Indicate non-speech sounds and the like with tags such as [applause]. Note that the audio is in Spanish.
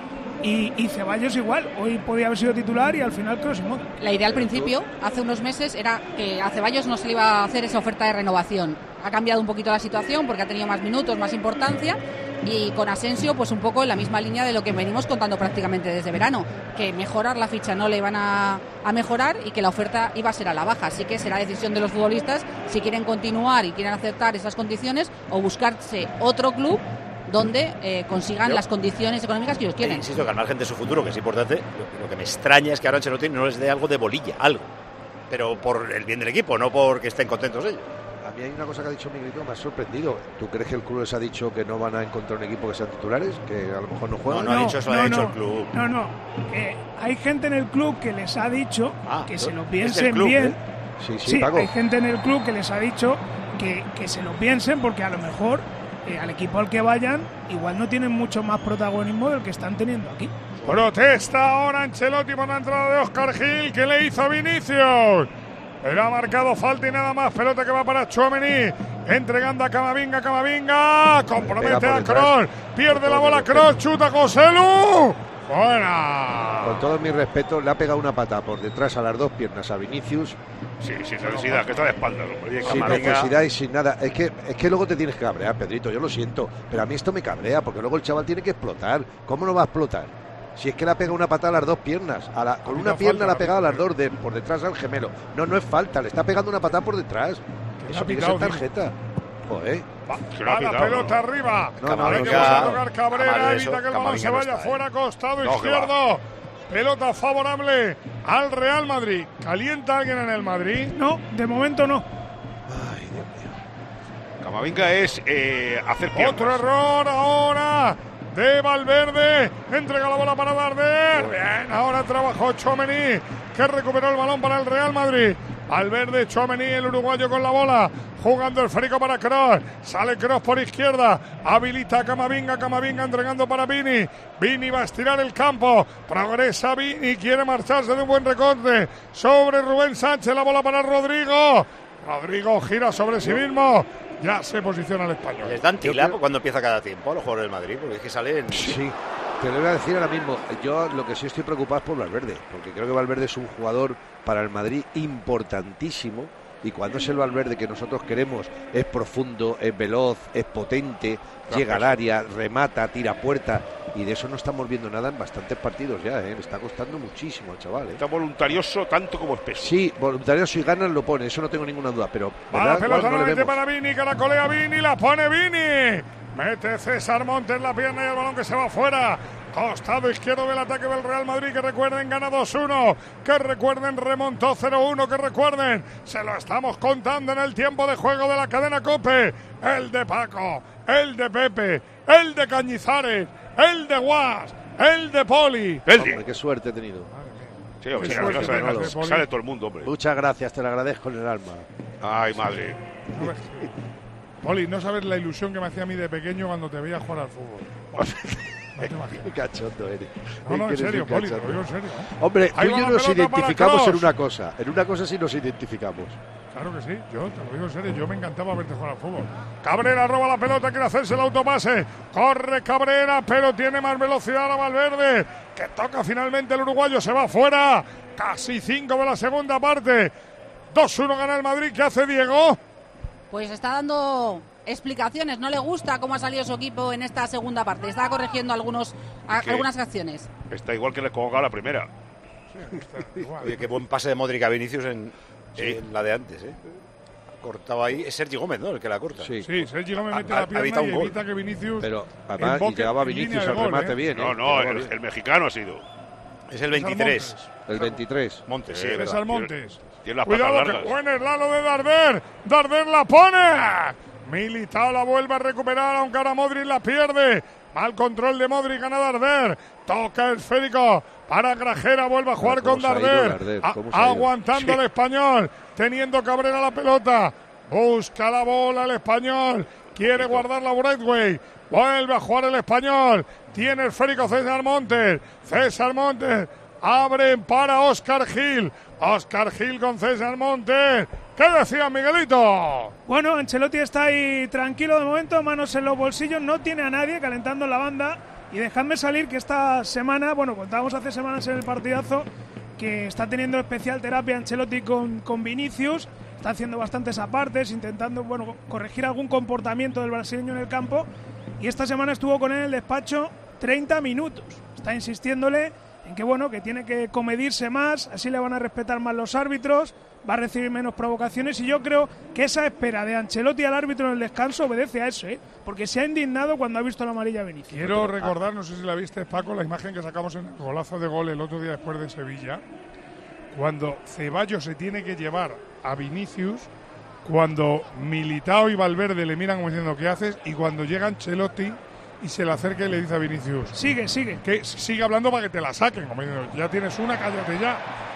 Y, y Ceballos igual, hoy podía haber sido titular y al final Kroos y Modric. La idea al principio, hace unos meses, era que a Ceballos no se le iba a hacer esa oferta de renovación. Ha cambiado un poquito la situación porque ha tenido más minutos, más importancia y con Asensio, pues un poco en la misma línea de lo que venimos contando prácticamente desde verano, que mejorar la ficha no le iban a, a mejorar y que la oferta iba a ser a la baja. Así que será decisión de los futbolistas si quieren continuar y quieren aceptar esas condiciones o buscarse otro club donde eh, consigan Yo- las condiciones económicas que ellos Eh, quieren. Insisto que al margen de su futuro, que es importante, lo, lo que me extraña es que ahora Ancelotti no les dé algo de bolilla, algo. Pero por el bien del equipo, no porque estén contentos ellos. A mí hay una cosa que ha dicho Miguelito que me ha sorprendido. ¿Tú crees que el club les ha dicho que no van a encontrar un equipo que sean titulares? Que a lo mejor no juegan. No, ha dicho eso, lo ha dicho el club. No, no. que hay gente en el club que les ha dicho Ah, que no, se lo es del piensen club, bien. ¿eh? Sí, sí, Sí, Paco. hay gente en el club que les ha dicho que, que se lo piensen porque a lo mejor eh, al equipo al que vayan igual no tienen mucho más protagonismo del que están teniendo aquí. Protesta ahora Ancelotti por la entrada de Oscar Gil que le hizo a Vinicius. Pero ha marcado falta y nada más. Pelota que va para Chouameni. Entregando a Camavinga, Camavinga. Compromete Pega a por detrás. Kroos. Pierde la bola detrás. Kroos. Chuta Joselu. Buena. Con todo mi respeto, le ha pegado una pata por detrás a las dos piernas a Vinicius. Sí, sin necesidad, que está de espaldas, hombre. Y Sin Camavinga- necesidad y sin nada. Es que, es que luego te tienes que cabrear, Pedrito. Yo lo siento. Pero a mí esto me cabrea, porque luego el chaval tiene que explotar. ¿Cómo no va a explotar? Si es que le ha pegado una patada a las dos piernas. A la- con Ha una habido pierna la falta, ¿no? ha pegado a las dos de, por detrás al gemelo. No, no es falta. Le está pegando una patada por detrás. Eso tiene ha que pitado, ser tarjeta. Joder. Va la pelota arriba. No, no, no, Hay que no, buscar no. tocar Cabrera. Además de eso, Evita que el balón Camavinga se no vaya está, ¿eh? fuera, costado No, que izquierdo. Pelota favorable al Real Madrid. ¿Calienta alguien en el Madrid? No, de momento no. Camavinga es eh, hacer piernas. Ah, Otro error ahora de Valverde. Entrega la bola para Valverde. Bien, ahora trabajó Chomeni, que recuperó el balón para el Real Madrid. Valverde, Chomeni, el uruguayo con la bola. Jugando el frico para Cross. Sale Cross por izquierda. Habilita a Camavinga. Camavinga entregando para Vini. Vini va a estirar el campo. Progresa Vini. Quiere marcharse de un buen recorte. Sobre Rubén Sánchez. La bola para Rodrigo. Rodrigo gira sobre sí mismo. Ya se posiciona el español. ¿Les dan tila cuando empieza cada tiempo a los jugadores del Madrid? Porque es que salen. Sí, te lo voy a decir ahora mismo. Yo lo que sí estoy preocupado es por Valverde, porque creo que Valverde es un jugador para el Madrid importantísimo. Y cuando es el Valverde que nosotros queremos, es profundo, es veloz, es potente, llega al área, remata, tira a puerta. Y de eso no estamos viendo nada en bastantes partidos ya, ¿eh? Le está costando muchísimo al chaval, ¿eh? Está voluntarioso tanto como espeso. Sí, voluntario si ganan lo pone, eso no tengo ninguna duda, pero Va la ¿verdad? pelota Igual no le nuevamente vemos. para Vini, que la colega Vini, la pone Vini. Mete César Montes la pierna y el balón que se va fuera. Costado izquierdo del ataque del Real Madrid, que recuerden, gana 2-1, que recuerden, remontó 0-1, que recuerden, se lo estamos contando en el tiempo de juego de la cadena Cope. El de Paco, el de Pepe, el de Cañizares, el de Guas, el de Poli. Hombre, qué suerte he tenido. Sí, hombre, Qué sí, suerte, no sale- Manolo. sale, sale todo el mundo, hombre. Muchas gracias, te lo agradezco en el alma. Ay, madre. Poli, no sabes la ilusión que me hacía a mí de pequeño cuando te veía jugar [laughs] al fútbol. Qué cachondo eres. No, no, en Eres un serio, Poli, te lo cachondo. digo en serio. ¿eh? Hombre, tú Ahí y va yo la nos pelota para identificamos en Kroos. una cosa. En una cosa sí nos identificamos. Claro que sí, yo te lo digo en serio, yo me encantaba verte jugar al fútbol. Cabrera roba la pelota, quiere hacerse el autopase. Corre Cabrera, pero tiene más velocidad a Valverde, que toca finalmente el uruguayo, se va fuera. Casi 5 de la segunda parte. 2-1 gana el Madrid, ¿qué hace Diego? Pues está dando explicaciones, no le gusta cómo ha salido su equipo en esta segunda parte, está corrigiendo algunos, a- ¿Qué? algunas acciones. Está igual que le colgaba la primera. [laughs] Oye, qué buen pase de Modric a Vinicius en, en la de antes, ¿eh? Cortaba ahí. Es Sergi Gómez, ¿no? El que la corta. Sí. Sí, Sergi Gómez Ha- mete ha- la ha pierna evitado un y gol. evita que Vinicius... Pero además, y invoque llegaba en línea Vinicius de al gol, remate ¿eh? bien. ¿eh? No, no, Llegaba el, bien. el mexicano ha sido. Es el 23. El 23. Montes, sí, es verdad. César Montes. Eh, Tiene las patas Cuidado que largas. buen lado de Darder. Darder la pone. Militao la vuelve a recuperar, aunque ahora Modric la pierde. Mal control de Modric, gana Darder. Toca el esférico para Grajera, vuelve a jugar Pero con cómo se ha ido Darder. Darder, A- cómo se ha ido. Aguantando el español, teniendo Cabrera la pelota. Busca la bola el español. Quiere guardar la Broadway. Vuelve a jugar el español. Tiene el esférico César Montes. César Montes. Abren para Oscar Gil. Oscar Gil con César Montes. ¿Qué decía Miguelito? Bueno, Ancelotti está ahí tranquilo de momento, manos en los bolsillos, no tiene a nadie calentando en la banda. Y dejadme salir que esta semana, bueno, contábamos hace semanas en el partidazo que está teniendo especial terapia Ancelotti con, con Vinicius, está haciendo bastantes apartes, intentando, bueno, corregir algún comportamiento del brasileño en el campo. Y esta semana estuvo con él en el despacho 30 minutos. Está insistiéndole en que, bueno, que tiene que comedirse más, así le van a respetar más los árbitros, va a recibir menos provocaciones y yo creo que esa espera de Ancelotti al árbitro en el descanso obedece a eso, ¿eh? porque se ha indignado cuando ha visto la amarilla a Vinicius. Quiero recordar, no sé si la viste, Paco, la imagen que sacamos en el golazo de gol el otro día después de Sevilla, cuando Ceballos se tiene que llevar a Vinicius, cuando Militao y Valverde le miran como diciendo, ¿qué haces? Y cuando llega Ancelotti y se le acerca y le dice a Vinicius, Sigue, sigue. que sigue hablando para que te la saquen, como diciendo, ya tienes una, cállate ya.